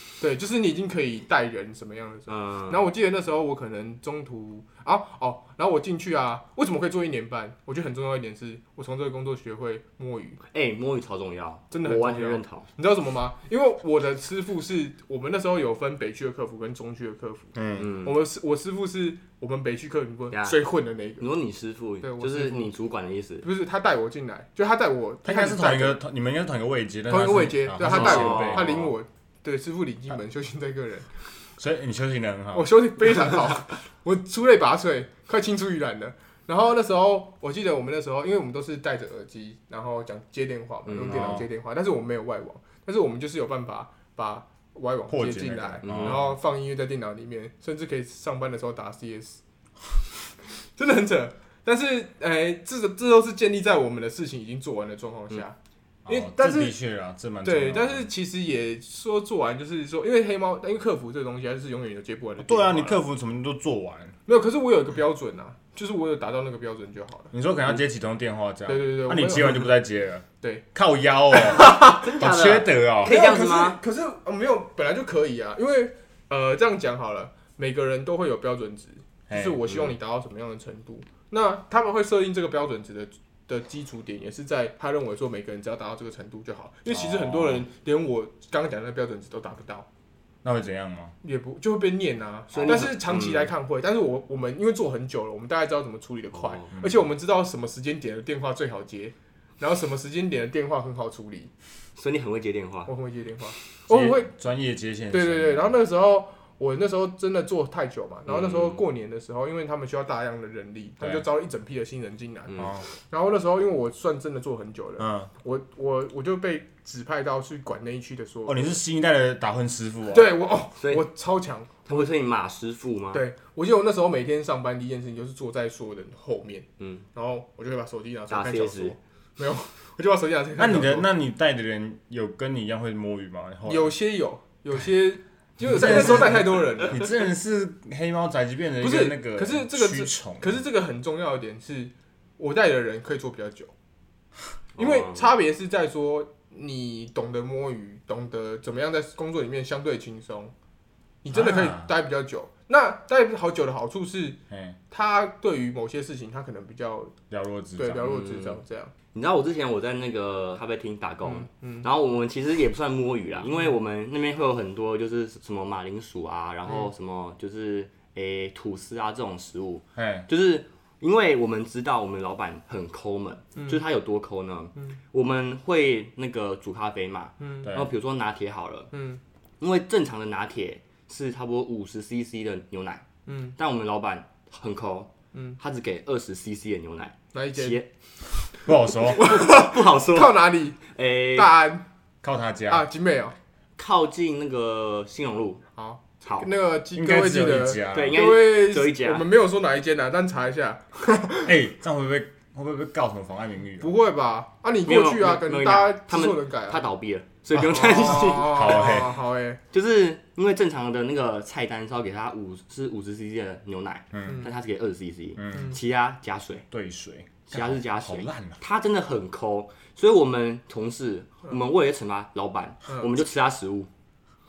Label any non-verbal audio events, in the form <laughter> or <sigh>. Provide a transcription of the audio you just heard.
对，就是你已经可以带人什么样的。嗯，然后我记得那时候我可能中途啊哦，然后我进去啊，为什么可以做一年半？我觉得很重要一点是，我从这个工作学会摸鱼，哎，摸鱼超重要，真的很我完全重要认同。你知道什么吗？因为我的师傅是我们那时候有分北区的客服跟中区的客服，嗯，嗯，我们师我师傅是我们北区客服呀最混的那一个，你说你师傅对我就师是傅你主管的意思，不是他带我进来，就他带我，他应该是带同一个，同你们应该是同一个位阶，但同一个他是位阶，啊对，他他是带前我辈，啊他领我，对，师傅领进门，修行在个人，所以你休息的很好 <laughs> 我。修的非常好， <laughs> 我出类拔萃，快青出于蓝了。然后那时候我记得我们那时候，因为我们都是戴着耳机，然后讲接电话嘛，嗯用电啊脑接电话，但是我们没有外网，但是我们就是有办法把外网破接解进那个来，嗯然后放音乐在电脑里面，甚至可以上班的时候打 CS，真的很扯。但是，哎、这个这都是建立在我们的事情已经做完的状况下，因为哦但这是的确啊，这蛮重要对。的但是其实也说做完，就是说，因为黑猫，因为客服这个东西还是永远有接不完的电对话啊，啦。你客服什么都做完，没有，可是我有一个标准啊，就是我有达到那个标准就好了。你说可能要接几通电话这对样，对对，啊那、我你有接完就不再接了，对，靠腰哦， <laughs> 真假好缺的？德哦。可以这样子吗？可是可是呃没有，本来就可以啊，因为呃这样讲好了，每个人都会有标准值，就嘿是我希望你达到什么样的程度。那他们会设定这个标准值的的基础点，也是在他认为说每个人只要达到这个程度就好，因为其实很多人连我刚刚讲的那标准值都达不到。那会怎样哦吗？也不就会被念啊所以，你但是长期来看会，但是我我们因为做很久了，我们大概知道怎么处理的快，哦而且我们知道什么时间点的电话最好接，然后什么时间点的电话很好处理，所以你很会接电话，我很会接电话，我很哦会，接专业接线生。对对对，然后那个时候我那时候真的做太久嘛，然后那时候过年的时候，因为他们需要大量的人嗯力，他们就招了一整批的新人进来，嗯，哦，然后那时候因为我算真的做很久了，嗯，我我我就被指派到去管那一区的所有哦，，你是新一代的打混师傅哦。，对我哦所以，我超强。他会说你马师傅啊吗？，对，我记得我那时候每天上班第一件事情就是坐在所有人后面，嗯，然后我就会把手机拿出打来看小 CS 说，没有，我就把手机拿出来那看小你说。的那你带的人有跟你一样会摸鱼吗？后来 <laughs> 有，些有，<laughs> 有些因为这在也那时候是带太多人了。你真的是黑猫宅急便的一不个是那个，可是这个驱虫，可是这个很重要的点是，我带的人可以做比较久，因为哦差别是在说你懂得摸鱼，懂得怎么样在工作里面相对轻松，你真的可以啊待比较久。那待好久的好处是，哎，他对于某些事情他可能比较了若指对掌了。若指掌这样。你知道我之前我在那个咖啡厅打工，嗯嗯然后我们其实也不算摸鱼啦，因为我们那边会有很多就是什么马铃薯啊，然嗯后什么就是诶、吐司啊这种食物，哎，就是因为我们知道我们老板很抠门，嗯就是他有多抠呢？我们会那个煮咖啡嘛，嗯对然后比如说拿铁好了，嗯因为正常的拿铁是差不多五十 CC 的牛奶，嗯，但我们老板很抠，嗯，他只给二十 CC 的牛奶，哪一间？也不好说， <laughs> 不好说，靠哪里？诶、大安靠他家啊，景美哦。靠近那个新荣路，好，好，那个记应各该位只记有得一，家。对应该各位只有一家我们没有说哪一间呐，但查一下，哎，这样会不会会不会被告什么妨碍名誉啊？不会吧？啊，你没有过去啊，没有跟没有大家他们制作人改他啊。倒闭了，所以不用担心。好好欸好哎，就是因为正常的那个菜单是要给他五是五十 CC 的牛奶，嗯但他只给二十 CC，嗯其他加水，兑水，其他是加好水。 <laughs> 烂啊！他真的很抠，所以我们同事，嗯我们为了惩罚老板，嗯我们就吃他食物。